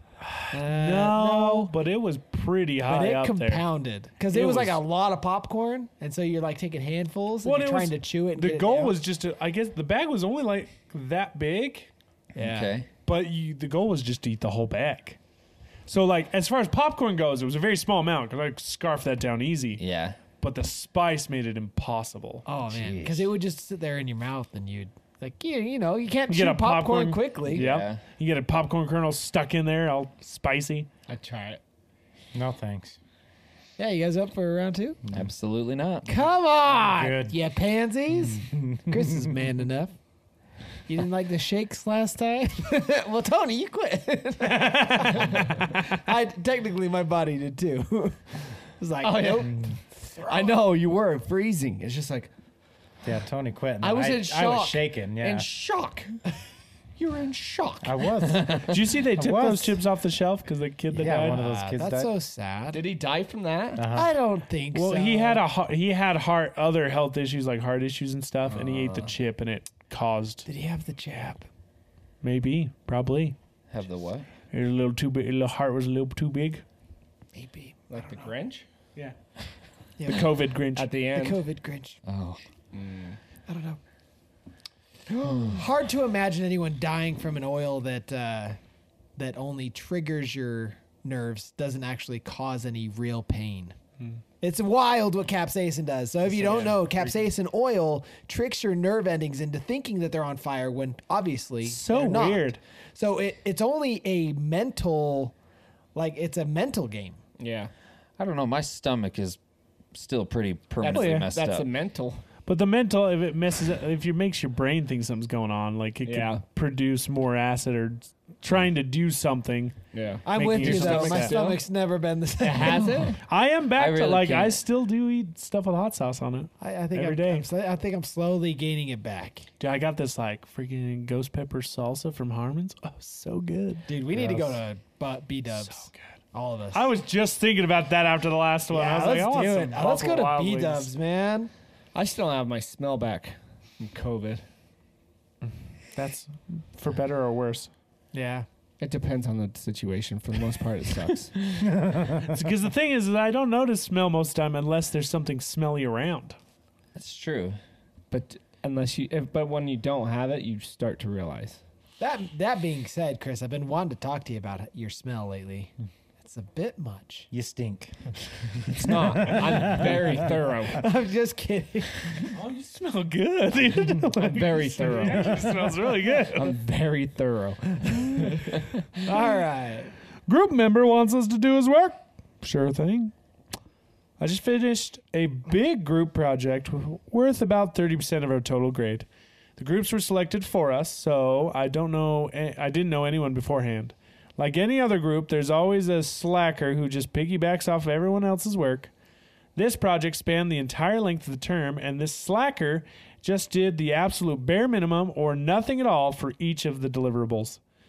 No, but it was pretty high But it up there. compounded because it, It was, like a was- lot of popcorn, and so you're like taking handfuls and Well, you're it trying was- to chew it. and get The it goal down. was just to, I guess, the bag was only like that big, yeah. Okay. but you, the goal was just to eat the whole bag. So, like, as far as popcorn goes, it was a very small amount because I could scarf that down easy. Yeah. But the spice made it impossible. Oh man, because it would just sit there in your mouth, and you'd like you you know you can't chew a popcorn, quickly. Yep. Yeah. You get a popcorn kernel stuck in there, all spicy. I try it. No thanks. Yeah, you guys up for a round two? Absolutely not. Come on, Good. you pansies. Chris is man enough. You didn't like the shakes last time. well, Tony, you quit. I technically my body did too. it was like, Oh, yeah. nope. I know you were freezing. It's just like Yeah, Tony quit. and I was I, in shock. I was shaking. Yeah, in shock. you were in shock. I was. Did you see they took was. those chips off the shelf because the kid that yeah, died? one of those Ah, kids. that's died. so sad. Did he die from that? Uh-huh. I don't think Well, so. he had a heart- he had heart other health issues like heart issues and stuff, and he ate the chip, and it caused Did he have the jab? maybe probably Have the what? it was a little too big. The heart was a little too big. Maybe. Like the Grinch? Yeah, Yeah, the COVID Grinch. At the the end. COVID Grinch. Mm. Oh. I don't know. Hard to imagine anyone dying from an oil that uh, that only triggers your nerves, doesn't actually cause any real pain. It's wild what capsaicin does. So if you don't know, capsaicin oil tricks your nerve endings into thinking that they're on fire when obviously So they're not. weird. So it, it's only a mental, like it's a mental game. Yeah. I don't know. My stomach is still pretty permanently yeah, messed That's up. a mental. but the mental, if it messes, up, if it makes your brain think something's going on, like it Yeah. can produce more acid or trying to do something. Yeah. I'm Making with your you though. stomach My sick. stomach's never been the same. Has it? I am back I to really like I can't. still do eat stuff with hot sauce on it. I, I think Every I'm, day. I'm sli- I think I'm slowly gaining it back. Dude, I got this like freaking ghost pepper salsa from Harmon's. Oh, so good. Dude, we need to go to bu- B Dubs. All of us. I was just thinking about that after the last one. I Yeah, was like, I want some Uh, Let's go Buffalo to Wild B Wings. Dubs, man. I still have my smell back from COVID. That's for better or worse. Yeah. It depends on the situation. For the most part, it sucks. Because the thing is, is I don't notice smell most of the time unless there's something smelly around. That's true. but unless you, if, but when you don't have it, you start to realize. That that being said, Chris, I've been wanting to talk to you about your smell lately. Hmm. It's a bit much. You stink. It's not. I'm very thorough. I'm just kidding. Oh, you smell good. dude. I'm very thorough. It smells really good. I'm very thorough. All right. Group member wants us to do his work. Sure thing. I just finished a big group project w- worth about 30% of our total grade. The groups were selected for us, so I don't know I didn't know anyone beforehand. Like any other group, there's always a slacker who just piggybacks off everyone else's work. This project spanned the entire length of the term, and this slacker just did the absolute bare minimum or nothing at all for each of the deliverables.